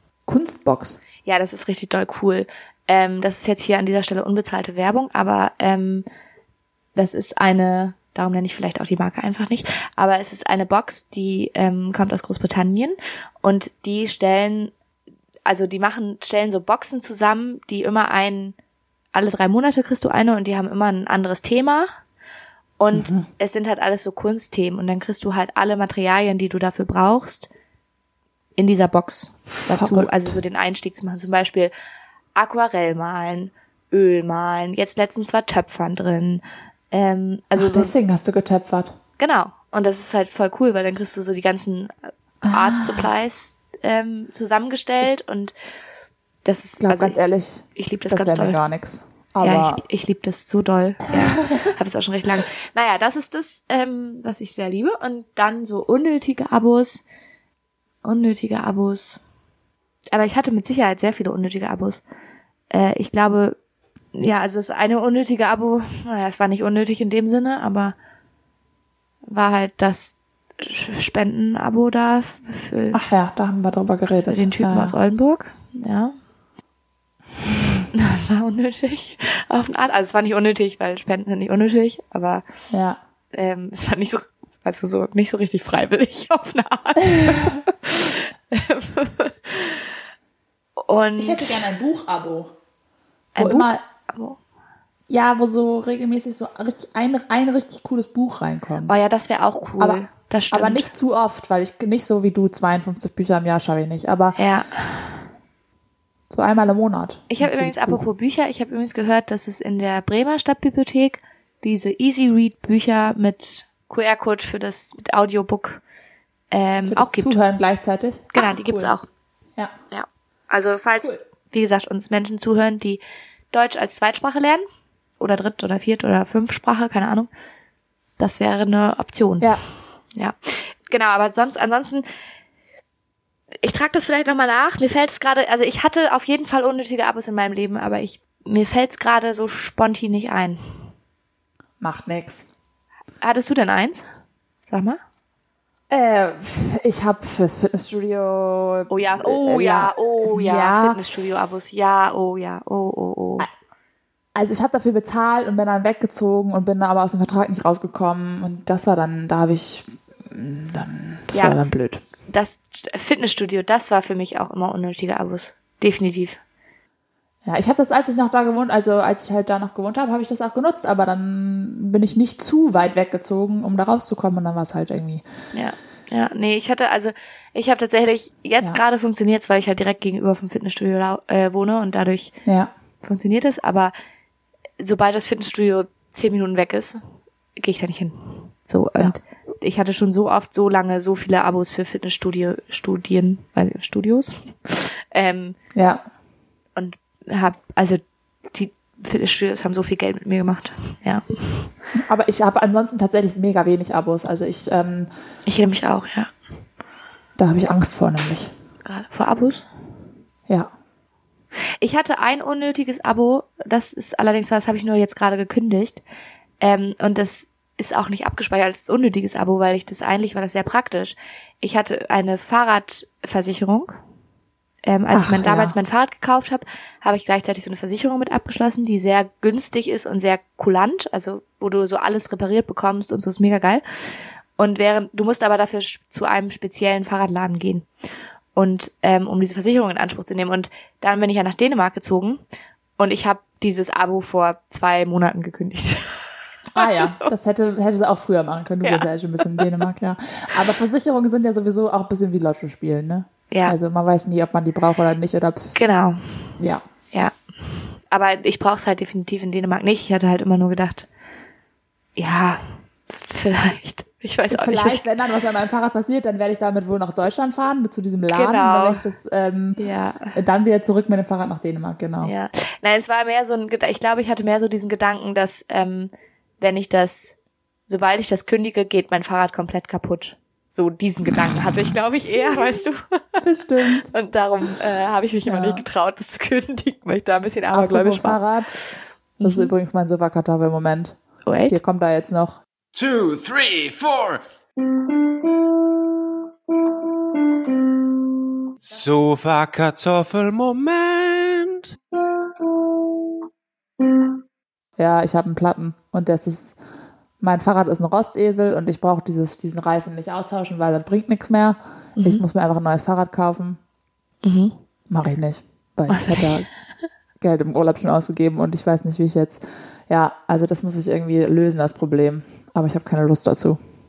Kunstbox. Ja, das ist richtig doll cool. Ähm, das ist jetzt hier an dieser Stelle unbezahlte Werbung, aber ähm, das ist eine, darum nenne ich vielleicht auch die Marke einfach nicht, aber es ist eine Box, die ähm, kommt aus Großbritannien und die stellen, also die machen, stellen so Boxen zusammen, die immer ein, alle drei Monate kriegst du eine und die haben immer ein anderes Thema. Und es sind halt alles so Kunstthemen und dann kriegst du halt alle Materialien, die du dafür brauchst, in dieser Box dazu. Verrückt. Also so den Einstieg zu machen. Zum Beispiel Aquarell malen, Öl malen. Jetzt letztens war Töpfern drin. Ähm, also Ach, so, deswegen hast du getöpfert. genau. Und das ist halt voll cool, weil dann kriegst du so die ganzen Ah. Art Supplies ähm, zusammengestellt und das ist, Ich glaube, also ganz ehrlich, ich, ich liebe das, das, ganz wäre mir doll. gar nichts. Aber ja, ich, ich liebe das so doll. Ja, habe es auch schon recht lange. Naja, das ist das, ähm, was ich sehr liebe. Und dann so unnötige Abos. Unnötige Abos. Aber ich hatte mit Sicherheit sehr viele unnötige Abos. Äh, ich glaube, ja, also das eine unnötige Abo, naja, es war nicht unnötig in dem Sinne, aber war halt das Sch- Spenden-Abo da für, ach ja, da haben wir drüber geredet. für den Typen ja. aus Oldenburg. Ja. Das war unnötig. Auf eine Art. Also es war nicht unnötig, weil Spenden sind nicht unnötig, aber Ja. ähm, es war nicht so, also so, nicht so richtig freiwillig auf eine Art. Und ein Buchabo. ein Wo Buch- Oh, immer, Abo. ja, wo so regelmäßig so richtig- ein, ein richtig cooles Buch reinkommt. Oh ja, das wäre auch cool. Aber- das stimmt. Aber nicht zu oft, weil ich nicht so wie du 52 Bücher im Jahr schaffe ich nicht, aber Ja. so einmal im Monat. Ich habe übrigens, apropos Bücher, ich habe übrigens gehört, dass es in der Bremer Stadtbibliothek diese Easy Read Bücher mit QR-Code für das mit Audiobook ähm, Für das auch gibt. Zuhören gleichzeitig. Genau, Ach, die gibt's cool. auch. Ja. Ja. Also falls, Cool. wie gesagt, uns Menschen zuhören, die Deutsch als Zweitsprache lernen oder Dritt- oder Viert- oder Fünfsprache, keine Ahnung, das wäre eine Option. Ja. Ja, genau, aber sonst, ansonsten, ich trage das vielleicht nochmal nach. Mir fällt es gerade, also ich hatte auf jeden Fall unnötige Abos in meinem Leben, aber ich, mir fällt es gerade so spontan nicht ein. Macht nix. Hattest du denn eins? Sag mal. Äh, ich habe fürs Fitnessstudio. Oh ja, oh äh, ja, oh ja, Ja. Fitnessstudio-Abos, ja, oh ja, oh, oh, oh. Ah. Also ich habe dafür bezahlt und bin dann weggezogen und bin dann aber aus dem Vertrag nicht rausgekommen und das war dann, da habe ich, mm, dann, das Ja. war dann blöd. Das Fitnessstudio, das war für mich auch immer unnötige Abos. Definitiv. Ja, ich habe das, als ich noch da gewohnt, also als ich halt da noch gewohnt habe, habe ich das auch genutzt, aber dann bin ich nicht zu weit weggezogen, um da rauszukommen und dann war es halt irgendwie. Ja. Ja, nee, ich hatte also, ich habe tatsächlich, jetzt Ja. gerade funktioniert's, weil ich halt direkt gegenüber vom Fitnessstudio lau- äh, wohne und dadurch Ja. funktioniert es, aber sobald das Fitnessstudio zehn Minuten weg ist, gehe ich da nicht hin. So, und ich hatte schon so oft, so lange, so viele Abos für Fitnessstudio, Studien, weiß ich, Studios. ähm, Ja. und hab, also die Fitnessstudios haben so viel Geld mit mir gemacht. Ja. Aber ich habe ansonsten tatsächlich mega wenig Abos. Also ich, ähm, Ich erinnere mich auch, ja. da habe ich Angst vor nämlich. Gerade vor Abos. Ja. Ich hatte ein unnötiges Abo, das ist allerdings was, habe ich nur jetzt gerade gekündigt. Ähm, und das ist auch nicht abgespeichert als unnötiges Abo, weil ich das eigentlich war das sehr praktisch. Ich hatte eine Fahrradversicherung. Ähm, als Ach, ich mein, damals ja. mein Fahrrad gekauft habe, habe ich gleichzeitig so eine Versicherung mit abgeschlossen, die sehr günstig ist und sehr kulant, also wo du so alles repariert bekommst und so ist mega geil. Und während du musst aber dafür sch- zu einem speziellen Fahrradladen gehen und ähm, um diese Versicherung in Anspruch zu nehmen. Und dann bin ich ja nach Dänemark gezogen und ich habe dieses Abo vor zwei Monaten gekündigt. Ah ja, das hätte, hätte sie auch früher machen können. Du Also. Ja. bist ja jetzt schon ein bisschen in Dänemark, ja. Aber Versicherungen sind ja sowieso auch ein bisschen wie Lotto spielen, ne? Ja. Also man weiß nie, ob man die braucht oder nicht oder ob's, Genau, ja. ja. Aber ich brauche es halt definitiv in Dänemark nicht. Ich hatte halt immer nur gedacht, ja, vielleicht. Ich weiß auch Vielleicht, nicht. wenn dann was an meinem Fahrrad passiert, dann werde ich damit wohl nach Deutschland fahren, zu diesem Laden, Genau. dann werde ich das, ähm, was- Ja. dann wieder zurück mit dem Fahrrad nach Dänemark, genau. Ja, nein, es war mehr so ein, Geda- ich glaube, ich hatte mehr so diesen Gedanken, dass ähm, wenn ich das, sobald ich das kündige, geht mein Fahrrad komplett kaputt. So diesen Gedanken hatte ich, glaube ich, eher, weißt du. Bestimmt. Und darum äh, habe ich mich immer Ja. nicht getraut, das zu kündigen, weil ich da ein bisschen Apropos abergläubisch war. Fahrrad. Das ist übrigens mein Silberkartoffel im Moment. Oh, echt? Hier kommt da jetzt noch. two, three, four. Sofa Kartoffelmoment. Ja, ich habe einen Platten und das ist mein Fahrrad ist ein Rostesel und ich brauche dieses diesen Reifen nicht austauschen, weil das bringt nichts mehr. Ich muss mir einfach ein neues Fahrrad kaufen. Mhm. Mache ich nicht, weil Machst ich du habe da Geld im Urlaub schon ausgegeben und ich weiß nicht, wie ich jetzt. Ja, also das muss ich irgendwie lösen das Problem, aber ich habe keine Lust dazu.